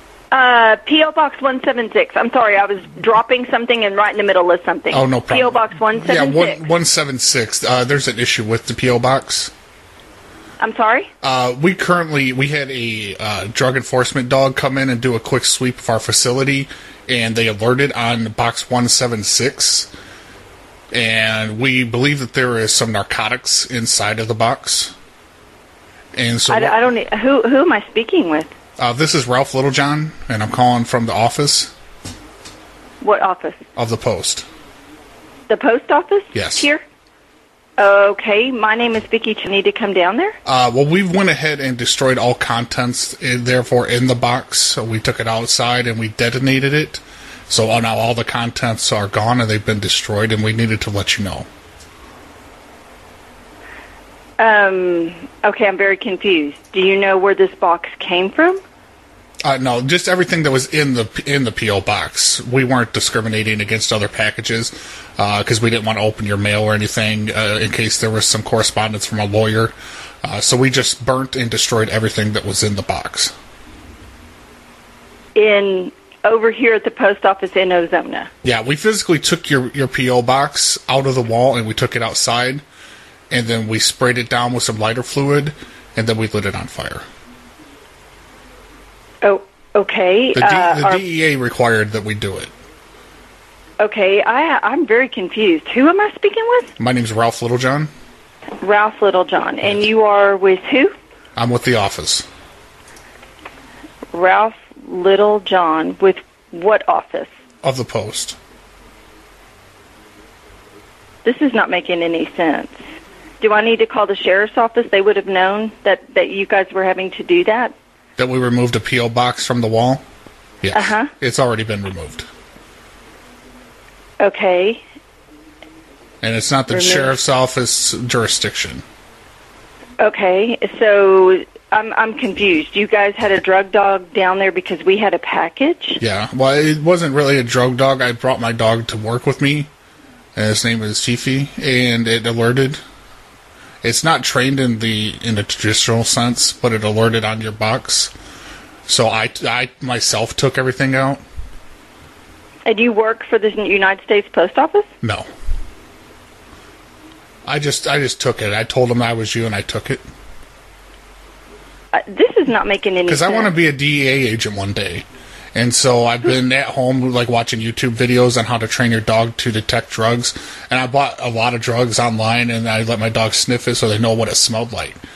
Uh, P.O. Box 176. I'm sorry, I was dropping something and right in the middle of something. Oh, no problem. P.O. Box Yeah, 176. one, 176. Uh, there's an issue with the P.O. box. I'm sorry? Uh, we currently we had a uh, drug enforcement dog come in and do a quick sweep of our facility, and they alerted on box one seven six, and we believe that there is some narcotics inside of the box. And so, I, d- I don't e- who who am I speaking with? uh, this is Ralph Littlejohn, and I'm calling from the office What office? of the post. The post office? Yes. Here? Okay, my name is Vicki. You need to come down there? Uh, well, we went ahead and destroyed all contents, in, therefore, in the box. So we took it outside and we detonated it. So uh, now all the contents are gone and they've been destroyed, and we needed to let you know. Um, okay, I'm very confused. Do you know where this box came from? Uh, no, just everything that was in the in the PO box. We weren't discriminating against other packages because we didn't want to open your mail or anything uh, in case there was some correspondence from a lawyer. Uh, so we just burnt and destroyed everything that was in the box. In over here at the post office in Ozona. Yeah, we physically took your your PO box out of the wall and we took it outside, and then we sprayed it down with some lighter fluid, and then we lit it on fire. Oh, okay. The, D, uh, the are- DEA required that we do it. okay, I I'm very confused. Who am I speaking with? My name's Ralph Littlejohn. Ralph Littlejohn, and you are with who? I'm with the office. Ralph Littlejohn with what office? of the post. This is not making any sense. Do I need to call the sheriff's office? They would have known that, that you guys were having to do that. That we removed a PO box from the wall. Yes. Uh-huh. It's already been removed. Okay. And it's not the Removed. sheriff's office jurisdiction. Okay. So I'm I'm confused. You guys had a drug dog down there because we had a package? Yeah. Well, it wasn't really a drug dog. I brought my dog to work with me. And his name is Chifi, and it alerted. It's not trained in the in a traditional sense, but it alerted on your box. So I, I myself took everything out. And you work for the United States Post Office? No. I just I just took it. I told him I was you, and I took it. Uh, this is not making any because sense. I want to be a DEA agent one day. And so I've been at home, like watching YouTube videos on how to train your dog to detect drugs. And I bought a lot of drugs online, and I let my dog sniff it so they know what it smelled like.